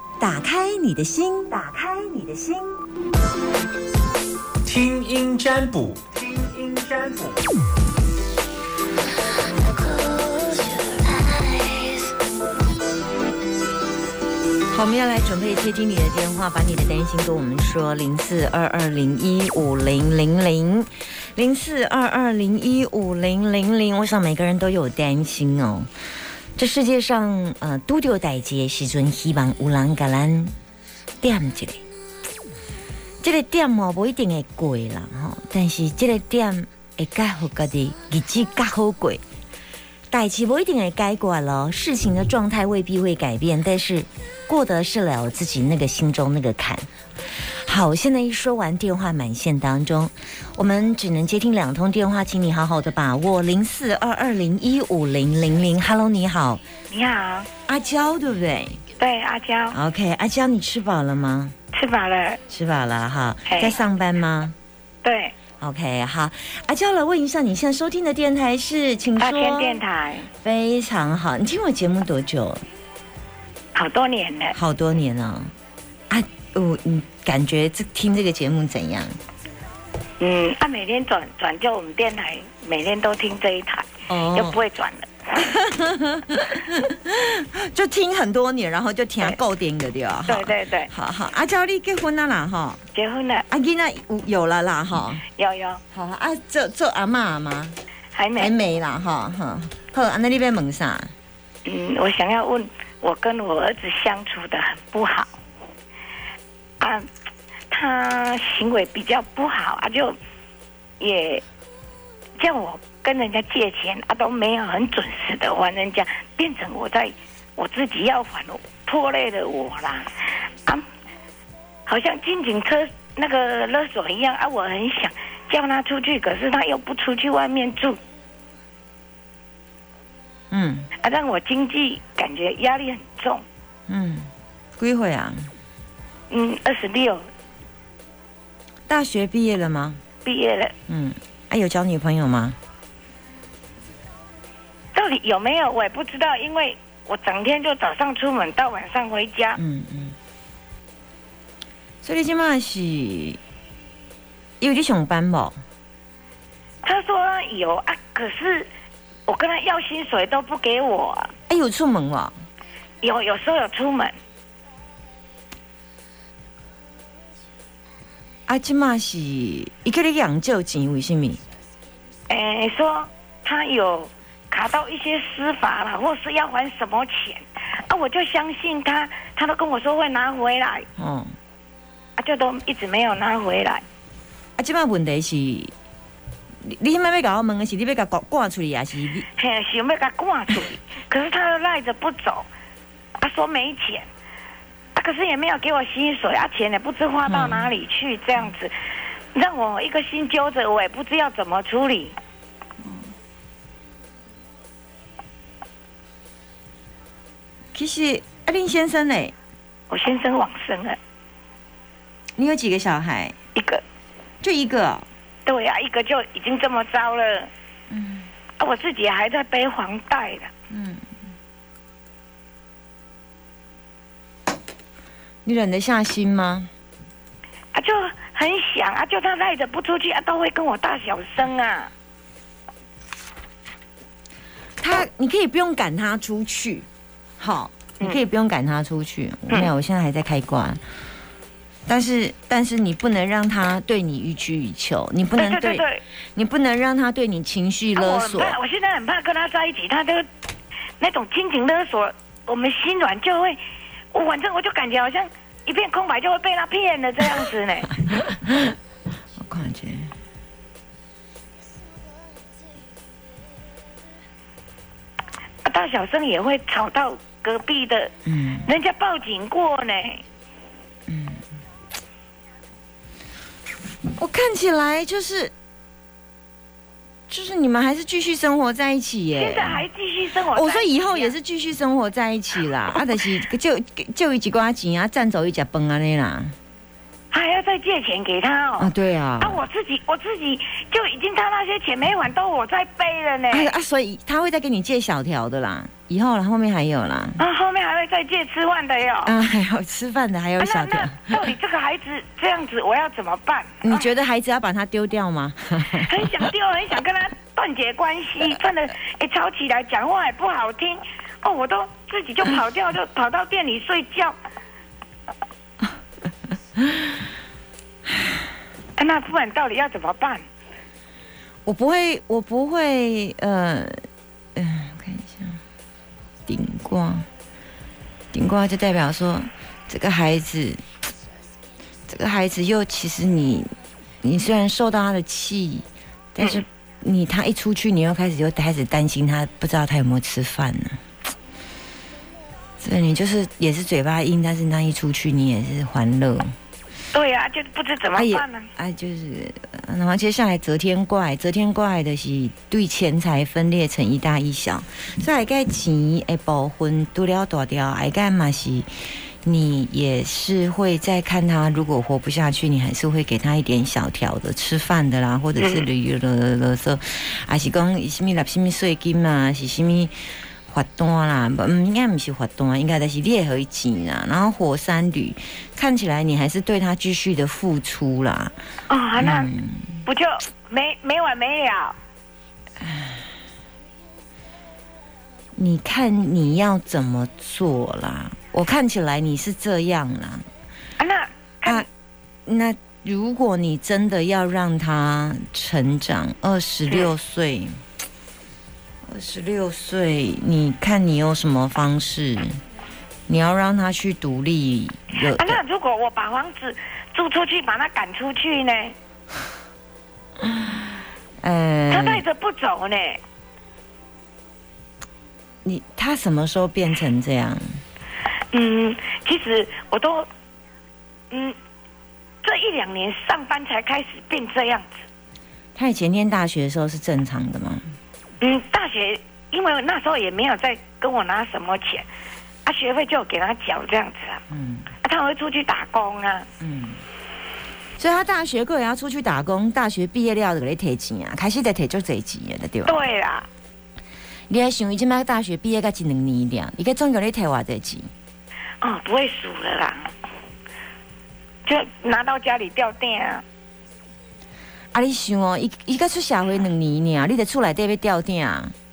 打开你的心，打开你的心，听音占卜，听音占卜。好，我们要来准备接听你的电话，把你的担心跟我们说，零四二二零一五零零零，零四二二零一五零零零。我想每个人都有担心哦。这世界上，呃，拄着代志的时阵，希望有人甲咱点一个，这个点哦，不一定会过啦吼，但是这个点会较好家己日子较好过。代志不一定会改过咯，事情的状态未必会改变，但是过得是了自己那个心中那个坎。好，现在一说完电话满线当中，我们只能接听两通电话，请你好好的把握零四二二零一五零零零。Hello，你好，你好，阿娇对不对对阿娇， ？OK，阿娇，你吃饱了吗？吃饱了，吃饱了哈，哎在上班吗对， ？OK，好，阿娇来问一下，你现在收听的电台是？请说。大千啊电台非常好，你听我节目多久了？好多年了，好多年了、啊，我你感觉这听这个节目怎样？嗯，啊，每天转转就我们电台，每天都听这一台，哦就不会转了，就听很多年，然后就听够点个对吧？哈对，对对，好好，阿娇你结婚了啦哈，结婚了，阿囡仔有有了啦哈，有有，好啊，做做阿嬷阿妈还没还，没啦哈哈，好，安那你要问啥？嗯，我想要问，我跟我儿子相处的很不好，啊，他行为比较不好啊，就也叫我跟人家借钱啊，都没有很准时的还人家，变成我在我自己要还，拖累了我啦，啊，好像进警车那个勒索一样啊，我很想叫他出去，可是他又不出去外面住。嗯啊，让我经济感觉压力很重。嗯，几岁啊？嗯，二十六大学毕业了吗？毕业了，嗯，啊有交女朋友吗？到底有没有我也不知道，因为我整天就早上出门到晚上回家，嗯嗯，所以你即满是伊有咧上班无？他说有啊，可是我跟他要薪水都不给我，哎，有出门无？有有时候有出门，啊，即满是伊叫你养借钱，为什么？诶、说他有卡到一些司法啦，或是要还什么钱啊，我就相信他，他都跟我说会拿回来，哦，啊，就都一直没有拿回来。啊，即满问题是，你你迄摆要甲我问的是，你要甲赶赶出去，还是你？嘿，想要给他挂 出去，可是他又赖着不走，他、说没钱，啊，可是也没有给我薪水，啊，钱也不知花到哪里去，这样子，让我一个心揪着，我也不知要怎么处理。其实啊，林先生嘞，我先生往生了，你有几个小孩？一个，就一个哦、对啊，一个就已经这么糟了，啊，我自己还在背房贷了，嗯，你忍得下心吗？啊，就很想啊，就他赖着不出去啊，都会跟我大小声啊，他，你可以不用赶他出去，好，你可以不用赶他出去。嗯没有，我现在还在开关，但是但是你不能让他对你予取予求，你不对能哎对对对。你不能让他对你情绪啊勒我很索。怕，我现在很怕跟他在一起，他都那种亲情勒索，我们心软就会，我反正我就感觉好像一片空白，就会被他骗了这样 子呢。我感觉。啊大小声也会吵到隔壁的，嗯，人家报警过呢。我看起来就是，就是你们还是继续生活在一起耶。现在还继续生活在一起啊。我说哦以后也是继续生活在一起 啦，啊，就是就就一几瓜钱啊，占走一家崩啊那啦，还要再借钱给他啊，哦。对啊，啊，我自己我自己就已经他那些钱没还，都我在背了呢。哎啊啊，所以他会再跟你借小条的啦，以后了，后面还有啦。啊，后面还会再借吃饭的哟。啊，还有吃饭的，还有哦啊小的。那那到底这个孩子这样子，我要怎么办？啊你觉得孩子要把它丢掉吗？很想丢，很想跟他断绝关系，真的，哎、吵起来讲话也不好听，哦，我都自己就跑掉，就跑到店里睡觉。啊那不然到底要怎么办？我不会，我不会，呃，嗯、我看一下，顶挂，顶挂就代表说这个孩子，这个孩子又其实你，你虽然受到他的气，但是你他一出去，你又开始又开始担心他不知道他有没有吃饭呢、这你就是也是嘴巴硬，但是他一出去你也是欢乐。对呀、就不知怎么啊也办呢、啊，就是，呃然后接下来择天怪，择天怪的是对钱财分裂成一大一小，所以该钱诶部分多了多掉，哎干嘛是，你也是会再看他，如果活不下去，你还是会给他一点小条的，吃饭的啦，或者是旅游的垃圾，还是讲什么啦，什么税金啦，是什么。罚单啦，不嗯，应该不是罚单，应该的是列回钱啦。然后火山旅，看起来你还是对他继续的付出啦。啊、那不就没没完没了？你看你要怎么做啦？我看起来你是这样啦。啊，那看、啊，那如果你真的要让他成长，二十嗯六岁，二十六岁，你看你有什么方式？你要让他去独立，有啊，那如果我把房子租出去，把他赶出去呢？他带呃，着不走呢？你他什么时候变成这样？嗯，其实我都，嗯，这一两年上班才开始变这样子。他以前念大学的时候是正常的吗？嗯，大学因为那时候也没有在跟我拿什么钱，啊，学费就给他缴这样子啊，嗯啊他会出去打工啊，嗯，所以他大学个人要出去打工，大学毕业了就给你摕钱啊，开始在摕足侪钱的对吧？对啦，你还想伊即摆大学毕业才一两年俩，伊个总共咧摕偌济钱？哦，不会数了啦，就拿到家里吊电啊，啊，你想哦，伊伊个出社会两年尔，你伫厝内底要吊顶啊？